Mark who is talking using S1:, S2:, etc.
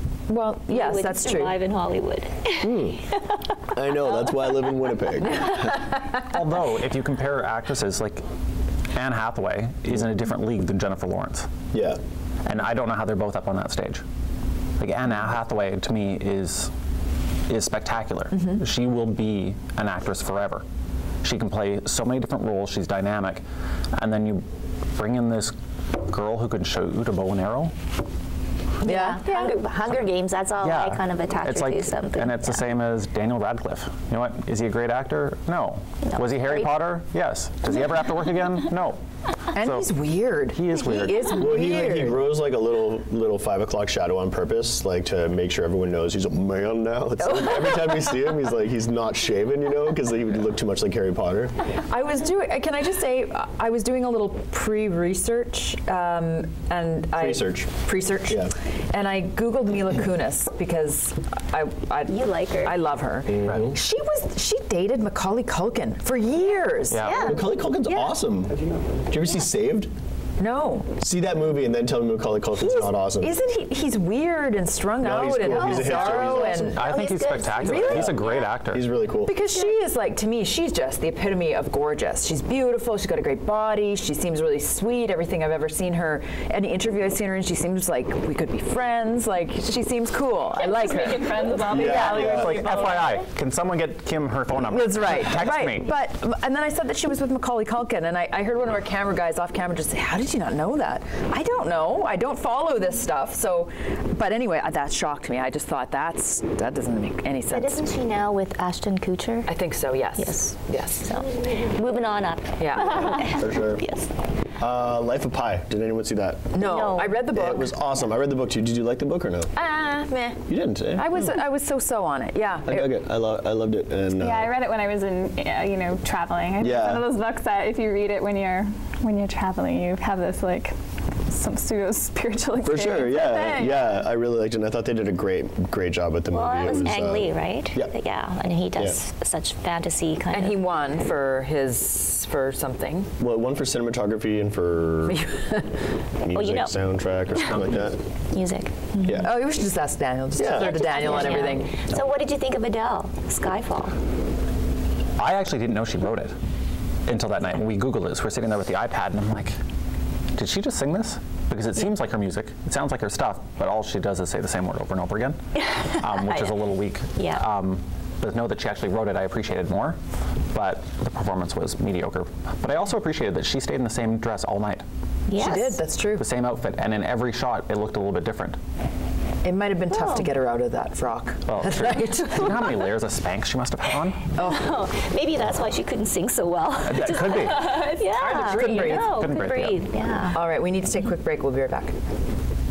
S1: Well, yes,
S2: Wouldn't
S1: that's true.
S2: Live in Hollywood. Hmm.
S3: I know that's why I live in Winnipeg.
S4: Although, if you compare actresses, like Anne Hathaway is in a different league than Jennifer Lawrence.
S3: yeah,
S4: And I don't know how they're both up on that stage. Like Anne Hathaway to me is is spectacular.
S1: Mm-hmm.
S4: She will be an actress forever. She can play so many different roles. She's dynamic, and then you bring in this girl who can shoot a bow and arrow.
S1: Yeah.
S2: Hunger, Hunger Games, that's all I kind of attach
S4: it's
S2: her
S4: like,
S2: to something.
S4: and it's the same as Daniel Radcliffe. You know what? Is he a great actor? No.
S2: No.
S4: Was he Harry
S2: Harry-
S4: Potter? Yes. Does he ever have to work again? No.
S1: And
S4: So-
S1: he's weird.
S4: He is weird.
S1: He is
S3: well, he like, he grows like a little little five o'clock shadow on purpose, like to make sure everyone knows he's a man now. It's like, every time we see him, he's like he's not shaven, you know, because he would look too much like Harry Potter.
S1: I was doing. Can I just say, I was doing a little pre-research, um, and I
S3: Pre-search.
S1: pre-search,
S3: Yeah.
S1: and I googled Mila Kunis because I, I
S2: You like her.
S1: I love her.
S3: Mm-hmm.
S1: She was she dated Macaulay Culkin for years.
S4: Yeah.
S2: Yeah.
S3: Macaulay Culkin's awesome. Did you ever see Saved?
S1: No.
S3: See that movie and then tell me Macaulay Culkin's not awesome.
S1: Isn't he? He's weird and strung
S3: No,
S1: out
S3: he's
S1: and
S3: cool. He's a
S1: bizarro
S3: He's awesome.
S1: and.
S4: I think
S2: he's
S4: he's spectacular.
S1: Really?
S4: He's a great actor.
S3: He's really cool.
S1: Because she is like to me, she's just the epitome of gorgeous. She's beautiful. She's got a great body. She seems really sweet. Everything I've ever seen her, any interview I've seen her in, she seems like we could be friends. Like she seems cool. I like
S5: Just
S1: her.
S5: making friends with all these
S3: Yeah,
S5: Hollywood
S3: yeah.
S4: like. FYI, can someone get Kim her phone number?
S1: That's right.
S4: Text
S1: right.
S4: me.
S1: But and then I said that she was with Macaulay Culkin, and I, I heard one of our camera guys off camera just say, "How did you not know that?" I don't know. I don't follow this stuff. So, but anyway, uh, that shocked me. I just thought that's that doesn't make any
S2: But
S1: sense.
S2: isn't she now with Ashton Kutcher?
S1: I think so. Yes.
S2: Yes.
S1: Yes.
S2: So, moving on up.
S1: Yeah.
S3: For sure.
S2: Yes.
S3: Uh, Life of Pi. Did anyone see that?
S1: No,
S2: No.
S1: I read the book.
S3: It was awesome. I read the book too. Did you like the book or no?
S1: Ah, meh.
S3: You didn't. Eh?
S1: I was I was so so on it. Yeah.
S3: I dug it. I, lo- I loved it. And uh,
S5: Yeah, I read it when I was in, uh, you know, traveling. I
S3: Yeah.
S5: It's one of those books that if you read it when you're when you're traveling, you have this like some pseudo spiritual experience.
S3: For
S5: sure,
S3: yeah,
S5: think.
S3: yeah. I really liked it. and I thought they did a great, great job with the
S2: Well,
S3: movie.
S2: it was, Ang
S3: uh,
S2: Lee, right?
S3: yeah.
S2: Yeah, and he does such fantasy kind
S1: And
S2: of.
S1: And he won for his for something.
S3: Well, one for cinematography and for music
S2: you know-
S3: soundtrack or something like that.
S2: music.
S3: Yeah.
S1: Oh, we should just ask Daniel. Just
S3: Yeah.
S1: defer to
S2: Just
S1: Daniel on
S2: yeah.
S1: everything.
S2: So, what did you think of Adele, Skyfall?
S4: I actually didn't know she wrote it until that night when we Googled it. So we're sitting there with the iPad, and I'm like, did she just sing this? Because it seems like her music, it sounds like her stuff, but all she does is say the same word over and over again, um, which is a little weak.
S2: Yeah.
S4: Um, but to know that she actually wrote it, I appreciated more. But the performance was mediocre. But I also appreciated that she stayed in the same dress all night,
S2: Yes.
S1: She did. That's true.
S4: the same outfit, and in every shot, it looked a little bit different.
S1: It might have been tough to
S2: Oh.
S1: get her out of that frock.
S4: Oh, sure.
S1: right.
S4: Do you know how many layers of Spanx she must have had on?
S2: Oh, maybe that's why she couldn't sing so well.
S4: Uh, that could be.
S2: yeah.
S1: Couldn't breathe.
S2: No,
S4: Couldn't
S2: could
S4: breathe, yeah.
S2: breathe. Yeah.
S1: All right, we need to take a quick break. We'll be right back.